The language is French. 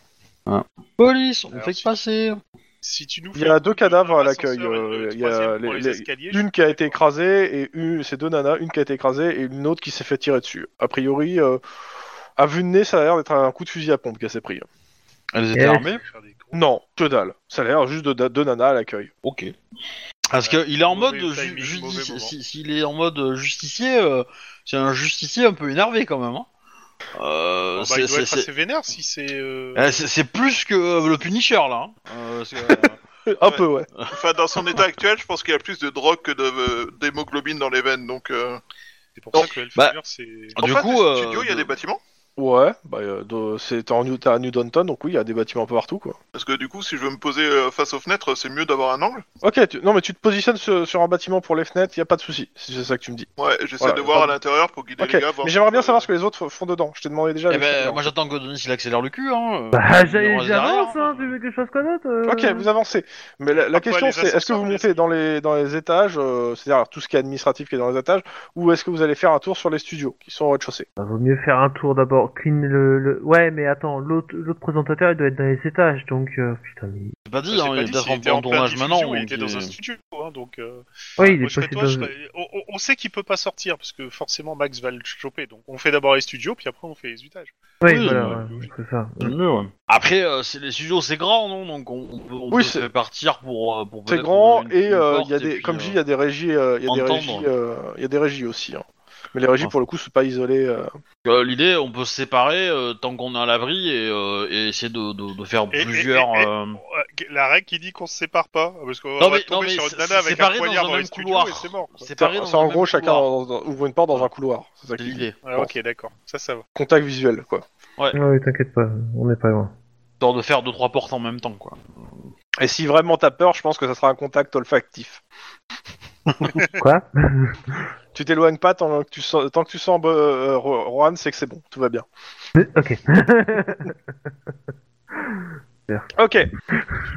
Police, on Alors, fait que si- passer. si tu nous Il y a fais deux un cadavres à ascenseur l'accueil, et le euh, il y troisième a pour les- les les- escaliers, je Une suis qui a pas été d'accord. écrasée et une, c'est deux nanas, une qui a été écrasée et une autre qui s'est fait tirer dessus. A priori, euh, à vue de nez, ça a l'air d'être un coup de fusil à pompe qu'elle s'est pris. Elles étaient Yes. armées Faire des gros- Non, que dalle. Ça a l'air juste de, de nanas à l'accueil. Ok. Parce que il est en mode Mauvais ju- timing, justici- mauvais moment. si- s'il est en mode justicier, euh, c'est un justicier un peu énervé quand même. hein. Euh, Bah, c'est- il doit c'est être c'est- assez vénère si c'est. euh, euh, c'est- c'est plus que euh, le Punisher là. hein. Euh, c'est, euh, Un peu, ouais. Enfin, dans son état actuel, je pense qu'il y a plus de drogue que de- d'hémoglobine dans les veines. Donc, euh... C'est pour Non, ça que Hellfire, bah, c'est. en du face coup, du euh, studio, il y a des bâtiments. Ouais, bah, euh, de- c'est en New, t'as à New Downton, donc oui, il y a des bâtiments un peu partout, quoi. Parce que du coup, si je veux me poser euh, face aux fenêtres, c'est mieux d'avoir un angle. Ok, tu- non, mais tu te positionnes sur, sur un bâtiment pour les fenêtres, il a pas de souci, si c'est ça que tu me dis. Ouais, j'essaie Voilà, de voir pas- à l'intérieur pour guider Ok, les gars. voir- mais j'aimerais bien euh, savoir ce que les autres f- font dedans. Je t'ai demandé déjà. eh les ben, fenêtres. moi j'attends que Denis il accélère le cul. Hein. Bah, Mais on j'ai- les j'avance, arrière, hein, tu veux que je fasse quoi d'autre euh Ok, vous avancez. Mais la, la Après, question les c'est est-ce que ascenseurs, vous les- montez dans les dans les étages, euh, c'est-à-dire tout ce qui est administratif qui est dans les étages, ou est-ce que vous allez faire un tour sur les studios qui sont au rez-de-chaussée Bah, vaut mieux faire un tour d'abord, clean le, le- Ouais, mais attends, l'autre l'autre présentateur, il doit être dans les étages, donc... euh, Putain, mais... C'est pas dit, Bah, hein, c'est il pas est dit peut-être s'il en, était en pleine tournage diffusion, maintenant. Il donc euh, était dans un il- studio, hein, donc. euh, Ouais, il moi, est je serais passé toi, dans... je serais- on, on- on sait qu'il peut pas sortir parce que forcément Max va le choper. Donc on fait d'abord les studios, puis après on fait les usages. Ouais, Oui, voilà, ouais, ouais, logique. c'est ça. Tant mieux, ouais. Après, euh, c'est- les studios c'est grand, non Donc on, on peut, on Oui, peut c'est- se partir pour. euh, pour C'est peut-être grand une- et une euh, porte, il y a et des puis, comme euh, je dis, il y a des régies, euh, il y a des entendre. Ah. régies, euh, il y a des régies aussi. hein. Mais les régies Ouais. pour le coup sont pas isolées. euh. Euh, L'idée, on peut se séparer euh, tant qu'on est à l'abri et, euh, et essayer de, de- de faire Et- et- plusieurs. et- et- euh, Ouais, La règle qui dit qu'on se sépare pas, parce qu'on Non, va mais- non, tomber mais sur c'est- une nana c'est avec un séparé poignard dans dans, un les même studios couloir. et c'est mort. quoi. C'est séparer dans c'est un en même gros chacun couloir. dans- dans- ouvre une porte dans un couloir. C'est ça C'est qui l'idée. Ouais, Ah, ok, d'accord, ça, ça va. contact visuel quoi. Ouais, Ah t'inquiète pas, on n'est pas loin. Genre de faire deux trois portes en même temps, quoi. Et si vraiment t'as peur, je pense que ça sera un contact olfactif. Quoi Tu t'éloignes pas tant que tu sens, tant que tu sens euh, Ro- Rohan, c'est que c'est bon, tout va bien. Ok. Ok. Je